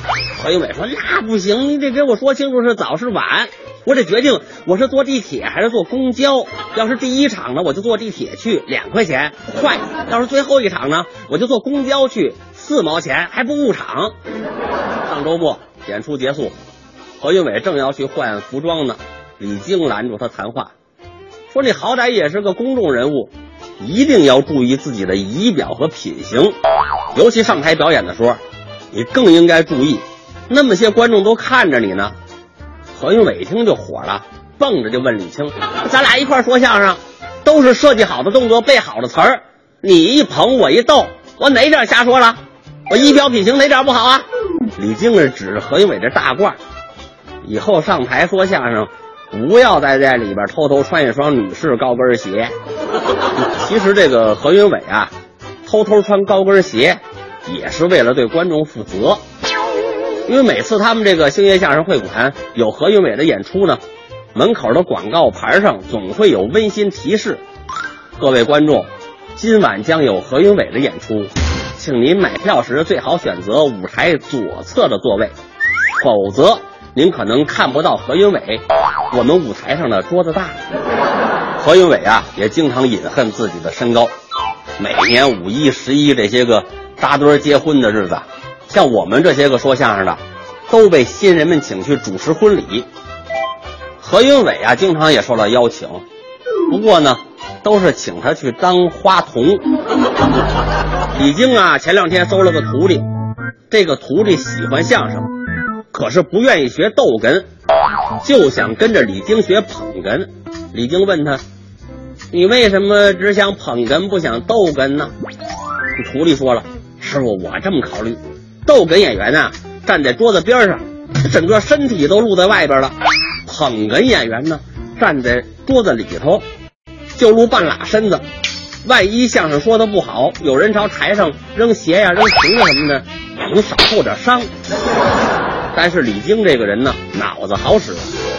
何云伟说：“那不行，你得给我说清楚是早是晚。我得决定我是坐地铁还是坐公交。要是第一场呢，我就坐地铁去，两块钱，快；要是最后一场呢，我就坐公交去，四毛钱，还不误场。”上周末演出结束，何云伟正要去换服装呢，李菁拦住他谈话，说：“你好歹也是个公众人物，一定要注意自己的仪表和品行，尤其上台表演的时候，你更应该注意。那么些观众都看着你呢。”何云伟一听就火了，蹦着就问李菁：“咱俩一块儿说相声，都是设计好的动作，背好的词儿，你一捧我一逗，我哪点瞎说了？我仪表品行哪点不好啊？”李菁是指着何云伟这大褂儿，以后上台说相声，不要再在里边偷偷穿一双女士高跟鞋。 其实这个何云伟啊，偷偷穿高跟鞋也是为了对观众负责，因为每次他们这个星爷相声会馆有何云伟的演出呢，门口的广告牌上总会有温馨提示：各位观众，今晚将有何云伟的演出，请您买票时最好选择舞台左侧的座位。否则您可能看不到何云伟。我们舞台上的桌子大，何云伟啊也经常隐恨自己的身高。每年五一、十一这些个扎堆儿结婚的日子，像我们这些个说相声的，都被新人们请去主持婚礼。何云伟啊，经常也受到邀请，不过呢，都是请他去当花童。李菁啊，前两天收了个徒弟，这个徒弟喜欢相声，可是不愿意学逗哏，就想跟着李菁学捧哏。李菁问他：“你为什么只想捧哏不想逗哏呢？”徒弟说了：“师傅，我这么考虑，逗哏演员啊，站在桌子边上，整个身体都露在外边了；捧哏演员呢，站在桌子里头，就露半拉身子。万一相声说的不好，有人朝台上扔鞋呀、扔瓶子啊什么的，也能少受点伤。但是李菁这个人呢，脑子好使，啊